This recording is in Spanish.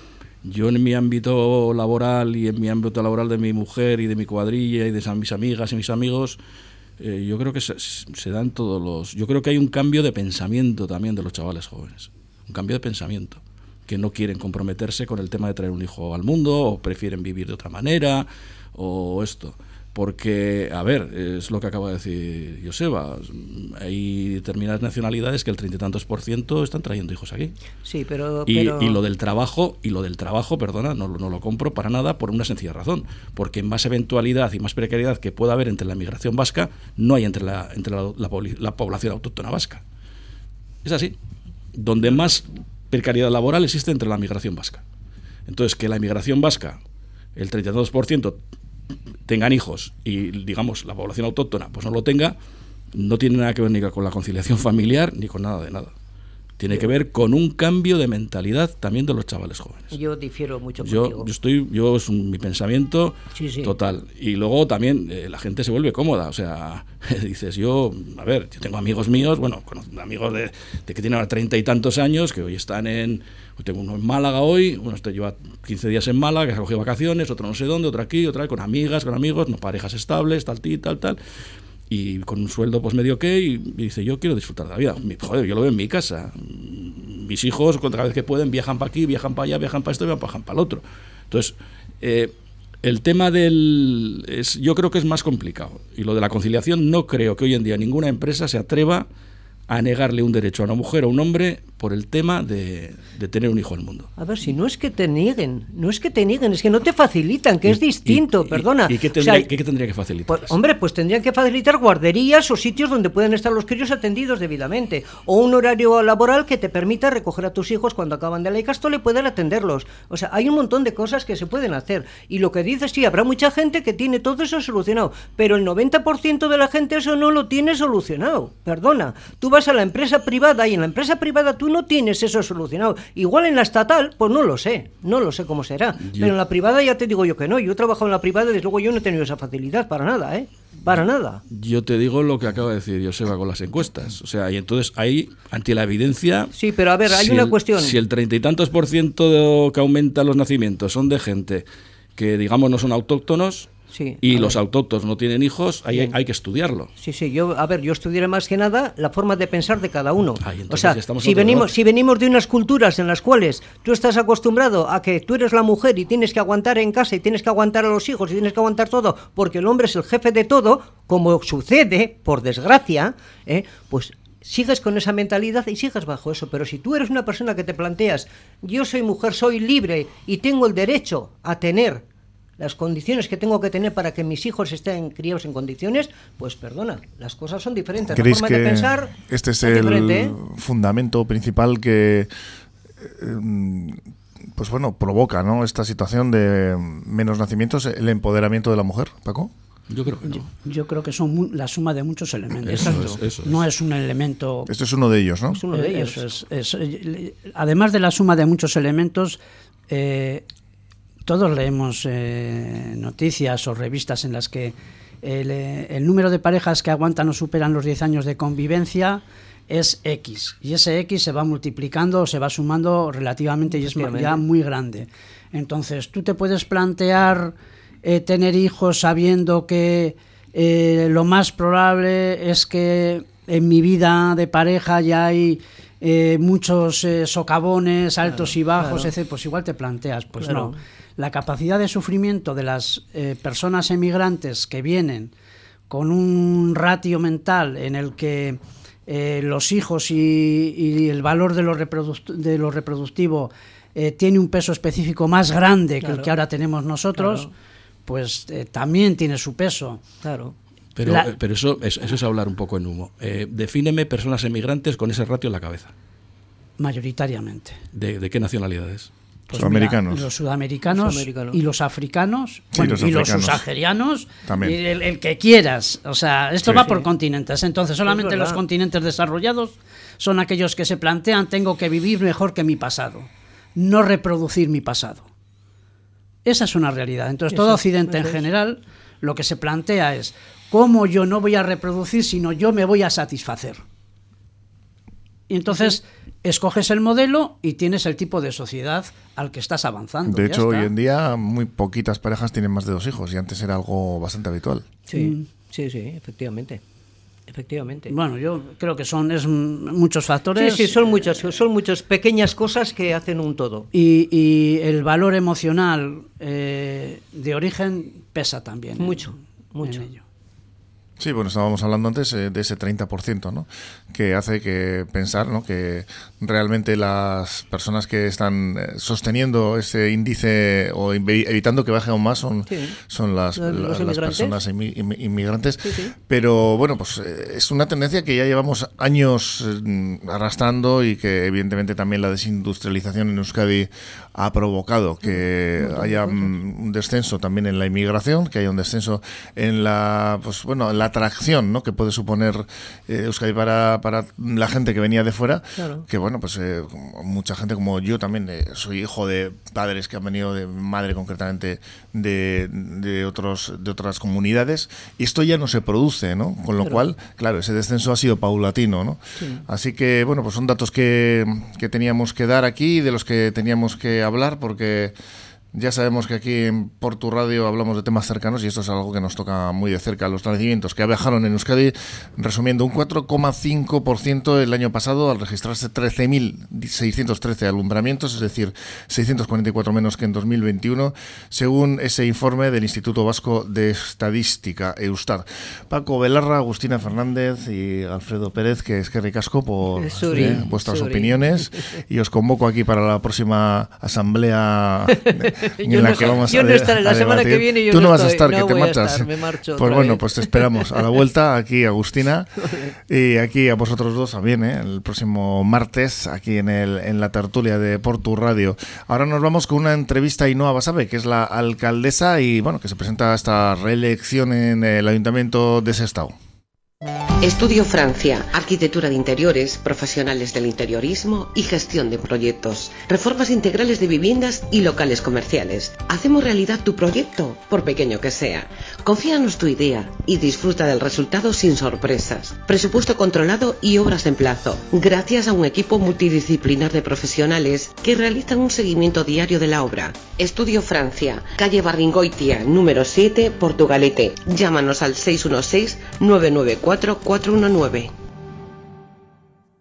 yo en mi ámbito laboral y en mi ámbito laboral de mi mujer y de mi cuadrilla y de mis amigas y mis amigos, eh, yo creo que se, se dan todos los... Yo creo que hay un cambio de pensamiento también de los chavales jóvenes. Un cambio de pensamiento que no quieren comprometerse con el tema de traer un hijo al mundo o prefieren vivir de otra manera o esto. Porque, a ver, es lo que acaba de decir Joseba. Hay determinadas nacionalidades que el treinta y tantos por ciento están trayendo hijos aquí. Sí, pero y, pero... y, lo del trabajo, y lo del trabajo, perdona, no, no, lo compro para nada por una sencilla razón. Porque más eventualidad y más precariedad que pueda haber entre la migración vasca, no hay entre la, entre la, la, la población autóctona vasca. Es así. Donde más precariedad laboral existe entre la migración vasca. Entonces, que la inmigración vasca, el 32%, tengan hijos y, digamos, la población autóctona pues no lo tenga, no tiene nada que ver ni con la conciliación familiar ni con nada de nada. Tiene que ver con un cambio de mentalidad también de los chavales jóvenes. Yo difiero mucho yo, contigo. Yo estoy, yo es un, mi pensamiento sí, sí. total. Y luego también eh, la gente se vuelve cómoda. O sea, dices, yo, a ver, yo tengo amigos míos, bueno, amigos de, de que tienen ahora treinta y tantos años, que hoy están en, tengo uno en Málaga hoy, uno este lleva 15 días en Málaga, que se ha cogido vacaciones, otro no sé dónde, otro aquí, otra con amigas, con amigos, no parejas estables, tal, tal, tal, tal y con un sueldo pues medio que y, dice yo quiero disfrutar de la vida joder yo lo veo en mi casa. Mis hijos cada vez que pueden viajan para aquí viajan para allá viajan para esto viajan para el otro. Entonces eh, el tema del es, yo creo que es más complicado. Y lo de la conciliación no creo que hoy en día ninguna empresa se atreva a negarle un derecho a una mujer o a un hombre por el tema de, de, tener un hijo al mundo. A ver, si no es que te nieguen, no es que te nieguen, es que no te facilitan, que y, es distinto, y, perdona. ¿Y, qué tendría, o sea, ¿qué, qué tendría que facilitar? Pues, hombre, pues tendrían que facilitar guarderías o sitios donde puedan estar los críos atendidos debidamente, o un horario laboral que te permita recoger a tus hijos cuando acaban de la ICASTO y poder atenderlos. O sea, hay un montón de cosas que se pueden hacer. Y lo que dices, sí, habrá mucha gente que tiene todo eso solucionado, pero el 90% de la gente eso no lo tiene solucionado. Perdona, tú vas a la empresa privada y en la empresa privada tú no tienes eso solucionado. Igual en la estatal, pues no lo sé, no lo sé cómo será. Yo... Pero en la privada ya te digo yo que no. Yo he trabajado en la privada y desde luego yo no he tenido esa facilidad para nada, ¿eh? Para nada. Yo te digo lo que acaba de decir Joseba con las encuestas. O sea, y entonces ahí, ante la evidencia. Sí, pero a ver, hay si una el, cuestión. Si el treinta y tantos por ciento de que aumenta los nacimientos son de gente que, digamos, no son autóctonos, Sí, y los autóctonos no tienen hijos, hay, hay, que estudiarlo. Sí, sí, yo, a ver, yo estudiaré más que nada la forma de pensar de cada uno. Ay, o sea, si venimos, si venimos de unas culturas en las cuales tú estás acostumbrado a que tú eres la mujer y tienes que aguantar en casa y tienes que aguantar a los hijos y tienes que aguantar todo porque el hombre es el jefe de todo, como sucede, por desgracia, ¿eh? pues sigues con esa mentalidad y sigues bajo eso. Pero si tú eres una persona que te planteas, yo soy mujer, soy libre y tengo el derecho a tener las condiciones que tengo que tener para que mis hijos estén criados en condiciones, pues perdona, las cosas son diferentes. La forma que de pensar este es el diferente, ¿eh? fundamento principal que eh, pues bueno, provoca ¿no? esta situación de menos nacimientos, el empoderamiento de la mujer, Paco? Yo creo que no. Yo, yo creo que son la suma de muchos elementos. Eso es, eso no es. un elemento. Este es uno de ellos, ¿no? Es uno de ellos. Es, es, además de la suma de muchos elementos, eh, todos leemos eh, noticias o revistas en las que el, eh, el, número de parejas que aguantan o superan los 10 años de convivencia es X. Y ese X se va multiplicando o se va sumando relativamente y es ya muy grande. Entonces, tú te puedes plantear eh, tener hijos sabiendo que eh, lo más probable es que en mi vida de pareja ya hay eh, muchos socavones altos claro, y bajos, claro. etc. Pues igual te planteas, pues Claro. no la capacidad de sufrimiento de las eh, personas emigrantes que vienen con un ratio mental en el que eh, los hijos y, y, el valor de lo, reproduct de lo reproductivo eh, tiene un peso específico más grande Claro. que el que ahora tenemos nosotros, Claro. pues eh, también tiene su peso. Claro. Pero, La- pero eso, es, eso es hablar un poco en humo. Eh, defíneme personas emigrantes con ese ratio en la cabeza. Mayoritariamente. ¿De, de qué nacionalidades? Pues Sudamericanos. mira, los sudamericanos Sudamericanos. y los africanos Sí, bueno, los y los subsaharianos También. y el, el que quieras. O sea, esto Sí. va Sí. por continentes. Entonces, solamente los continentes desarrollados son aquellos que se plantean tengo que vivir mejor que mi pasado, no reproducir mi pasado. Esa es una realidad. Entonces, todo Eso, Occidente en general lo que se plantea es cómo yo no voy a reproducir, sino yo me voy a satisfacer. Y entonces escoges el modelo y tienes el tipo de sociedad al que estás avanzando. De hecho, hoy en día muy poquitas parejas tienen más de dos hijos y antes era algo bastante habitual. Sí, Mm. sí, sí, efectivamente. Efectivamente. Bueno, yo creo que son es, muchos factores. Sí, sí, son muchas, son muchas pequeñas cosas que hacen un todo. Y, y el valor emocional eh, de origen pesa también. Mucho, mucho. ello. Sí, bueno, estábamos hablando antes eh, de ese 30%, ¿no? Que hace que pensar, ¿no? Que realmente las personas que están eh, sosteniendo ese índice o evitando que baje aún más son, son las, las personas inmigrantes. Pero bueno, pues eh, es una tendencia que ya llevamos años arrastrando y que evidentemente también la desindustrialización en Euskadi ha provocado que haya un descenso también en la inmigración, que haya un descenso en la, pues bueno, en la atracción ¿no? que puede suponer eh, Euskadi para, para la gente que venía de fuera, que bueno, pues eh, mucha gente como yo también eh, soy hijo de padres que han venido de madre concretamente de, de, otros, de otras comunidades, y esto ya no se produce, ¿no? Con lo cual, claro, ese descenso ha sido paulatino, ¿no? Así que, bueno, pues son datos que, que teníamos que dar aquí, de los que teníamos que hablar, porque ya sabemos que aquí en Portu Radio hablamos de temas cercanos y esto es algo que nos toca muy de cerca. Los nacimientos que viajaron en Euskadi, resumiendo, un 4,5% el año pasado al registrarse 13.613 alumbramientos, es decir, 644 menos que en 2021, según ese informe del Instituto Vasco de Estadística, Eustar. Paco Belarra, Agustina Fernández y Alfredo Pérez, que es que ricasco por eh, vuestras opiniones y os convoco aquí para la próxima asamblea. yo no, que vamos yo no estaré la semana que viene. Yo Tú no, vas a estar, que te marchas. me marcho pues bueno, pues te esperamos a la vuelta aquí, Agustina, y aquí a vosotros dos también, ¿eh? el próximo martes, aquí en, el, en la tertulia de Portu Radio. Ahora nos vamos con una entrevista a Inoa Basabe, que es la alcaldesa y bueno, que se presenta a esta reelección en el Ayuntamiento de Sestao. Estudio Francia, arquitectura de interiores, profesionales del interiorismo y gestión de proyectos, reformas integrales de viviendas y locales comerciales. Hacemos realidad tu proyecto, por pequeño que sea. Confíanos tu idea y disfruta del resultado sin sorpresas. Presupuesto controlado y obras en plazo, gracias a un equipo multidisciplinar de profesionales que realizan un seguimiento diario de la obra. Estudio Francia, calle Barringoitia, número 7, Portugalete. Llámanos al 616 994 419.